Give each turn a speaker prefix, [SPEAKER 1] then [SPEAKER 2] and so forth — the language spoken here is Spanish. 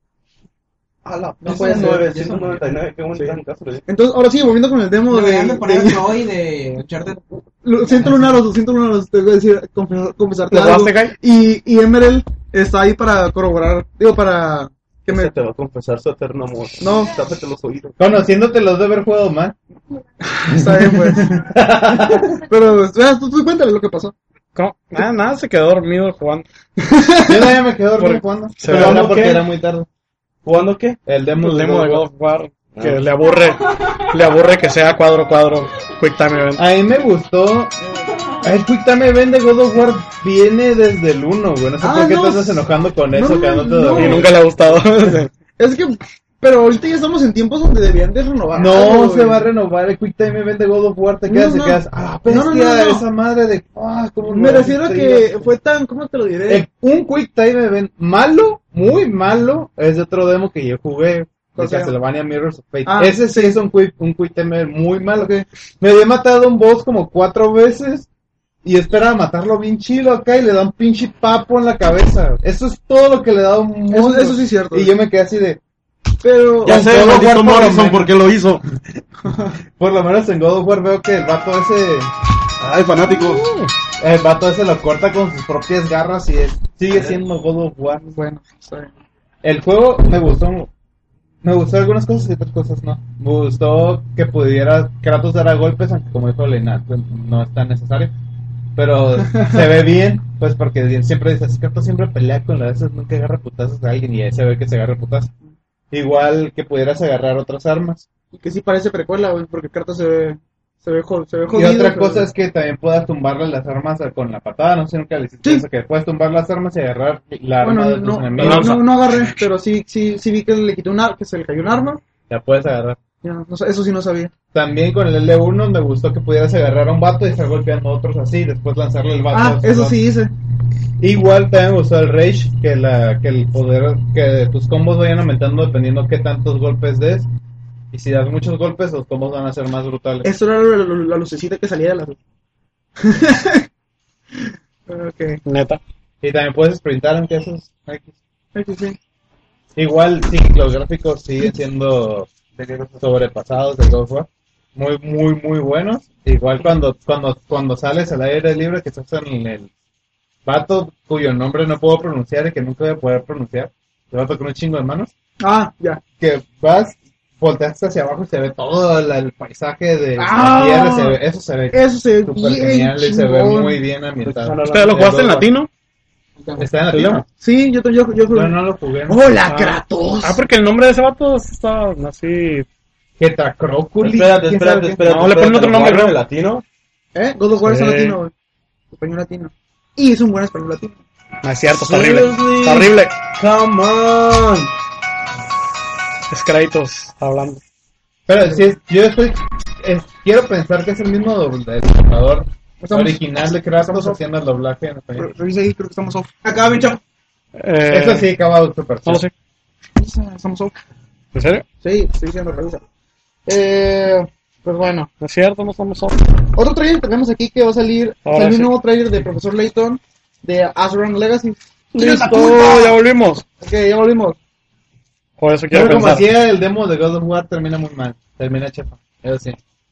[SPEAKER 1] No
[SPEAKER 2] Eso
[SPEAKER 1] puede
[SPEAKER 2] ya
[SPEAKER 1] ser.
[SPEAKER 2] son-
[SPEAKER 1] 999, qué bonito en caso. güey.
[SPEAKER 2] Entonces, ahora sí, volviendo con el demo de,
[SPEAKER 3] Deberían de poner
[SPEAKER 2] de-
[SPEAKER 3] a Joy de Uncharted.
[SPEAKER 2] Lo siento lunaros, lo siento lunaros, te voy a decir, confes- confesarte
[SPEAKER 4] ¿Lo
[SPEAKER 2] algo.
[SPEAKER 4] jugaste, Kai?
[SPEAKER 2] Y, y Emerald está ahí para corroborar, digo, para que
[SPEAKER 1] Ese
[SPEAKER 2] me...
[SPEAKER 1] te va a confesar su eterno amor.
[SPEAKER 2] No.
[SPEAKER 1] Tápate los oídos.
[SPEAKER 5] Conociéndote los de haber jugado más.
[SPEAKER 2] Está bien, pues. Pero, espera, tú, tú cuéntale lo que pasó.
[SPEAKER 4] ¿Cómo? Nada, Ah, nada, se quedó dormido jugando.
[SPEAKER 5] Yo todavía me quedé dormido
[SPEAKER 4] Por-
[SPEAKER 5] jugando.
[SPEAKER 4] se
[SPEAKER 5] Pero
[SPEAKER 4] ve-
[SPEAKER 5] era porque
[SPEAKER 1] ¿qué?
[SPEAKER 5] era muy tarde.
[SPEAKER 1] ¿Jugando qué?
[SPEAKER 5] El demo,
[SPEAKER 4] El demo de God of War. Que
[SPEAKER 1] Ah.
[SPEAKER 4] le aburre, le aburre que sea cuadro cuadro, quick time event.
[SPEAKER 5] A mí me gustó. El Quick Time Event de God of War viene desde el 1, güey. No sé
[SPEAKER 2] Ah,
[SPEAKER 5] por qué
[SPEAKER 2] no.
[SPEAKER 5] te estás enojando con
[SPEAKER 2] No,
[SPEAKER 5] eso, que no te
[SPEAKER 2] no.
[SPEAKER 4] Y
[SPEAKER 5] dormí.
[SPEAKER 4] nunca le ha gustado.
[SPEAKER 2] Es que, pero ahorita ya estamos en tiempos donde deberían de renovar.
[SPEAKER 5] No
[SPEAKER 2] algo,
[SPEAKER 5] se va a
[SPEAKER 2] güey.
[SPEAKER 5] renovar el Quick Time Event de God of War. Te quedas
[SPEAKER 2] No, no.
[SPEAKER 5] y quedas. ¡Ah,
[SPEAKER 2] No, no,
[SPEAKER 5] bestia!
[SPEAKER 2] no, no.
[SPEAKER 5] Esa madre de. ¡Ah, cómo
[SPEAKER 2] Me
[SPEAKER 5] no,
[SPEAKER 2] refiero a
[SPEAKER 5] te
[SPEAKER 2] que
[SPEAKER 5] ibas".
[SPEAKER 2] fue tan, ¿cómo te lo diré?
[SPEAKER 5] El- un Quick Time Event malo, muy malo, es de otro demo que yo jugué.
[SPEAKER 2] ¿Cuál
[SPEAKER 5] De
[SPEAKER 2] será?
[SPEAKER 5] Castlevania Mirrors of Fate.
[SPEAKER 2] Ah,
[SPEAKER 5] Ese sí es un quick, un quick time event muy malo. Que me había matado a un boss como cuatro veces y esperaba matarlo bien chilo acá y le da un pinche papo en la cabeza. Eso es todo lo que le da un
[SPEAKER 2] eso,
[SPEAKER 5] monstruo.
[SPEAKER 2] eso sí es cierto.
[SPEAKER 5] Y yo me quedé así de,
[SPEAKER 2] Pero...
[SPEAKER 5] Ya sé,
[SPEAKER 1] Maldito
[SPEAKER 5] Howard Morrison, ¿por
[SPEAKER 1] qué lo hizo?
[SPEAKER 5] por lo menos en God of War veo que el vato ese,
[SPEAKER 1] Ay, fanático.
[SPEAKER 5] el vato ese lo corta con sus propias garras y es- sigue siendo God of War.
[SPEAKER 2] Bueno, está bien.
[SPEAKER 5] El juego me gustó. Me gustó algunas cosas y otras cosas no. Me gustó que pudiera Kratos dar a golpes, aunque como dijo Lena, pues, no es tan necesario. Pero se ve bien, pues porque siempre dices, Kratos siempre pelea con las veces, nunca agarra putazos a alguien y ahí se ve que se agarra putazos. Igual que pudieras agarrar otras armas.
[SPEAKER 2] Y que sí parece precuela, güey, porque Carta se ve... Se ve, jo- se ve
[SPEAKER 5] Y
[SPEAKER 2] jodido.
[SPEAKER 5] otra
[SPEAKER 2] pero-
[SPEAKER 5] cosa es que también puedas tumbarle las armas a- con la patada, no sé nunca le hiciste
[SPEAKER 2] Sí.
[SPEAKER 5] eso, que puedes tumbar las armas y agarrar la arma
[SPEAKER 2] Bueno,
[SPEAKER 5] de tus
[SPEAKER 2] no, eh,
[SPEAKER 5] enemigos.
[SPEAKER 2] no, no, no agarré, pero sí, sí, sí vi que le quitó un ar- que se le cayó un arma.
[SPEAKER 5] La puedes agarrar.
[SPEAKER 2] Ya, no sé, eso sí no sabía.
[SPEAKER 5] También con el L1 me gustó que pudieras agarrar a un vato y estar golpeando a otros así, después lanzarle el vato. a
[SPEAKER 2] Ah,
[SPEAKER 5] otro
[SPEAKER 2] eso
[SPEAKER 5] vato.
[SPEAKER 2] sí hice.
[SPEAKER 5] Igual también me gustó el Rage, que, la, que el poder, que tus combos vayan aumentando dependiendo qué tantos golpes des. Y si das muchos golpes, los combos van a ser más brutales.
[SPEAKER 2] Eso era la, la- la lucecita que salía de la luz. ok.
[SPEAKER 4] Neta.
[SPEAKER 5] Y también puedes sprintar aunque esos.
[SPEAKER 2] Eso sí.
[SPEAKER 5] Igual, sí, los gráficos siguen siendo sobrepasados de God of War. Muy, muy, muy buenos. Igual cuando, cuando, cuando sales al aire libre, que estás en el vato cuyo nombre no puedo pronunciar y que nunca voy a poder pronunciar. El vato con un chingo de manos.
[SPEAKER 2] Ah, ya.
[SPEAKER 5] Que vas, volteas hacia abajo y se ve todo la- el paisaje de
[SPEAKER 2] Ah.
[SPEAKER 5] la tierra. se ve- eso se ve
[SPEAKER 2] Eso se ve
[SPEAKER 5] súper
[SPEAKER 2] bien
[SPEAKER 5] genial y se ve
[SPEAKER 2] chingón.
[SPEAKER 5] muy bien ambientado.
[SPEAKER 4] ¿Ustedes lo jugaste en latino?
[SPEAKER 5] ¿Está en latino?
[SPEAKER 2] Sí, yo, yo, yo
[SPEAKER 5] No, no lo jugué. no.
[SPEAKER 2] ¡Hola,
[SPEAKER 4] Ah.
[SPEAKER 2] Kratos!
[SPEAKER 4] Ah, porque el nombre de ese vato está así.
[SPEAKER 5] Getracróculis,
[SPEAKER 1] Espérate,
[SPEAKER 5] ¿quién sabe
[SPEAKER 1] espérate,
[SPEAKER 5] qué?
[SPEAKER 1] espérate.
[SPEAKER 4] No, le ponen
[SPEAKER 1] espérate,
[SPEAKER 4] otro
[SPEAKER 1] ¿lo
[SPEAKER 4] nombre,
[SPEAKER 1] jugaron
[SPEAKER 4] creo.
[SPEAKER 1] en latino?
[SPEAKER 2] ¿Eh? God of War es en
[SPEAKER 4] Sí.
[SPEAKER 2] latino, güey. Español latino. Y es un buen español latino.
[SPEAKER 4] No Ah, es cierto, está horrible.
[SPEAKER 1] Seriously.
[SPEAKER 4] Está horrible.
[SPEAKER 1] Come on.
[SPEAKER 4] Es Kratos está hablando.
[SPEAKER 5] Pero si es, yo estoy, es- quiero pensar que es el mismo doble- el doblador
[SPEAKER 2] Estamos-
[SPEAKER 5] original de Kratos
[SPEAKER 2] estamos-
[SPEAKER 5] haciendo el doblaje en
[SPEAKER 2] Re-
[SPEAKER 5] español.
[SPEAKER 2] Revisa ahí, creo que estamos off.
[SPEAKER 3] Acaba, bicho.
[SPEAKER 4] Eh,
[SPEAKER 5] Eso sí, acaba super
[SPEAKER 4] No lo sé.
[SPEAKER 2] Revisa, estamos off.
[SPEAKER 4] ¿En serio?
[SPEAKER 2] Sí, estoy diciendo, revisa. Eh, pues bueno.
[SPEAKER 4] No es cierto, no somos solos.
[SPEAKER 2] Otro trailer tenemos aquí que va a salir.
[SPEAKER 4] Ahora
[SPEAKER 2] salió
[SPEAKER 4] sí.
[SPEAKER 2] un nuevo trailer de Profesor Layton de Azran Legacy.
[SPEAKER 4] ¡Listo! ¡Ya volvimos!
[SPEAKER 2] Ok, ya volvimos.
[SPEAKER 4] Por eso quiero
[SPEAKER 5] Pero como
[SPEAKER 4] pensar.
[SPEAKER 5] hacía el demo de God of War, termina muy mal. Termina chefa. Eso sí.